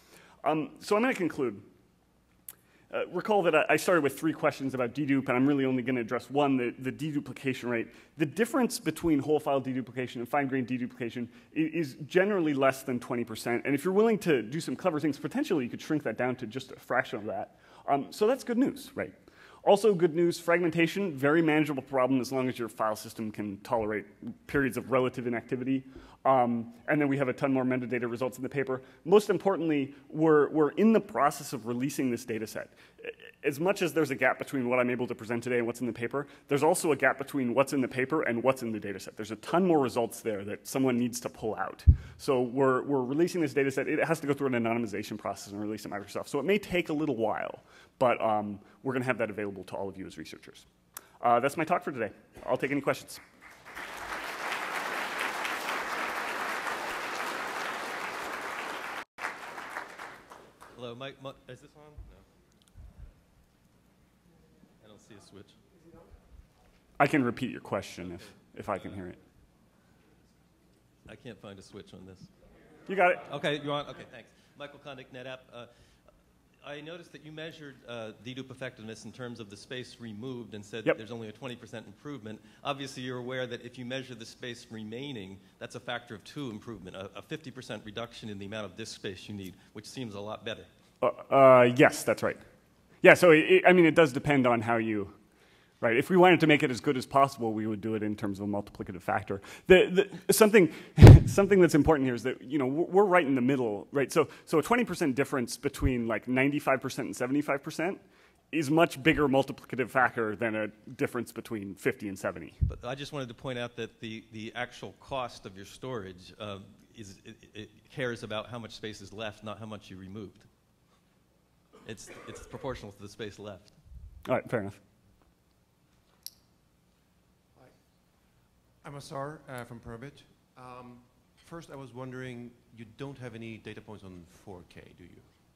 Um, so I'm going to conclude. Uh, recall that I started with three questions about dedupe, and I'm really only going to address one, the, the, deduplication rate. The difference between whole file deduplication and fine-grained deduplication is, generally less than 20%. And if you're willing to do some clever things, potentially you could shrink that down to just a fraction of that. Um, so that's good news, right? Also, good news fragmentation, very manageable problem as long as your file system can tolerate periods of relative inactivity. Um, and then we have a ton more metadata results in the paper. Most importantly, we're, we're in the process of releasing this data set. As much as there's a gap between what I'm able to present today and what's in the paper, there's also a gap between what's in the paper and what's in the data set. There's a ton more results there that someone needs to pull out. So we're, we're releasing this data set. It has to go through an anonymization process and release at Microsoft. So it may take a little while, but um, we're going to have that available to all of you as researchers. Uh, that's my talk for today. I'll take any questions. Hello, Mike. Is this on? No. I don't see a switch. I can repeat your question if, if I can hear it. I can't find a switch on this. You got it. Okay, you're on. Okay, thanks. Michael Condict, NetApp. Uh, I noticed that you measured uh, dedupe effectiveness in terms of the space removed and said yep. there's only a 20% improvement. Obviously, you're aware that if you measure the space remaining, that's a factor of two improvement, a, a 50% reduction in the amount of disk space you need, which seems a lot better. Uh, uh, yes, that's right. Yeah, so it, I mean, it does depend on how you right? If we wanted to make it as good as possible, we would do it in terms of a multiplicative factor. The, the, something, something that's important here is that you know we're right in the middle, right? So, so a 20% difference between like 95% and 75% is much bigger multiplicative factor than a difference between 50 and 70. But I just wanted to point out that the, the actual cost of your storage uh, is, it, it cares about how much space is left, not how much you removed. It's, it's proportional to the space left. All right, fair enough. I'm Assar uh, from Permabit. Um, first, I was wondering, you don't have any data points on 4K, do you?